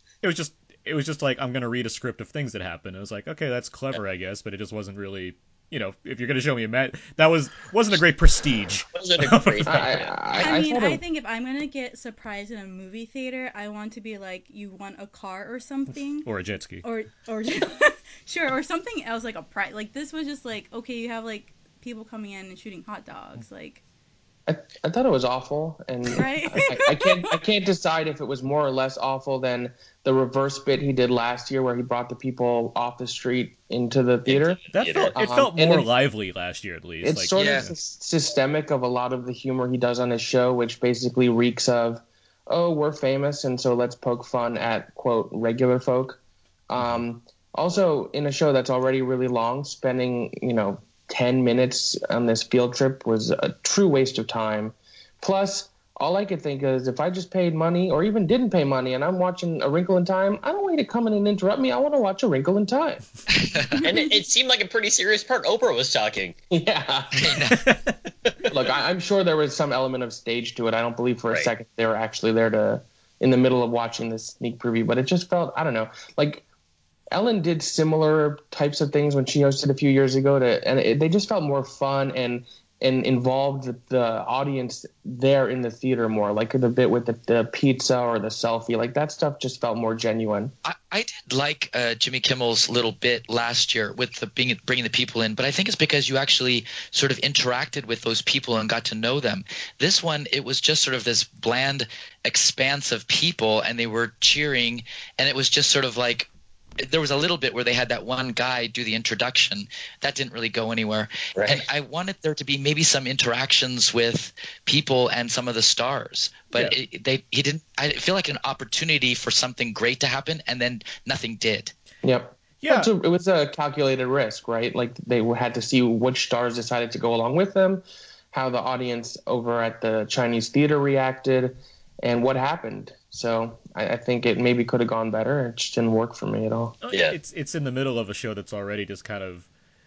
It was just it was just like I'm gonna read a script of things that happened. It was like okay, that's clever, I guess, but it just wasn't really. You know, if you're gonna show me a mat, that was wasn't a great prestige. Wasn't it a great I, I, I, I, mean, thought I it- think if I'm gonna get surprised in a movie theater, I want to be like, you want a car or something, Or a jet ski. or or sure, or something else like a prize. Like this was just like, okay, you have like people coming in and shooting hot dogs, like I, I thought it was awful, and Right? I, I can't I can't decide if it was more or less awful than the reverse bit he did last year, where he brought the people off the street into the theater. That felt it Um, felt and more it- lively last year at least. It's like, sort yeah. of sys- systemic of a lot of the humor he does on his show, which basically reeks of, oh, we're famous, and so let's poke fun at quote regular folk. Um, also, in a show that's already really long, spending you know ten minutes on this field trip was a true waste of time. Plus, all I could think is if I just paid money or even didn't pay money and I'm watching A Wrinkle in Time, I don't want you to come in and interrupt me. I want to watch A Wrinkle in Time. and it, it seemed like a pretty serious part. Oprah was talking. Yeah. Look, I, I'm sure there was some element of stage to it. I don't believe for a Right. second they were actually there to in the middle of watching this sneak preview, but it just felt I don't know like Ellen did similar types of things when she hosted a few years ago to, and it, they just felt more fun and and involved the audience there in the theater more, like the bit with the, the pizza or the selfie, like that stuff just felt more genuine. I, I did like uh, Jimmy Kimmel's little bit last year with the being, bringing the people in, but I think it's because you actually sort of interacted with those people and got to know them. This one, it was just sort of this bland expanse of people, and they were cheering, and it was just sort of like there was a little bit where they had that one guy do the introduction that didn't really go anywhere Right. and i wanted there to be maybe some interactions with people and some of the stars but Yeah. it, they he didn't i feel like an opportunity for something great to happen and then nothing did Yep. yeah, It's a- it was a calculated risk, right? Like they had to see which stars decided to go along with them, how the audience over at the Chinese theater reacted, and what happened. So I, I think it maybe could have gone better. It just didn't work for me at all. Oh, Yeah. It's it's in the middle of a show that's already just kind of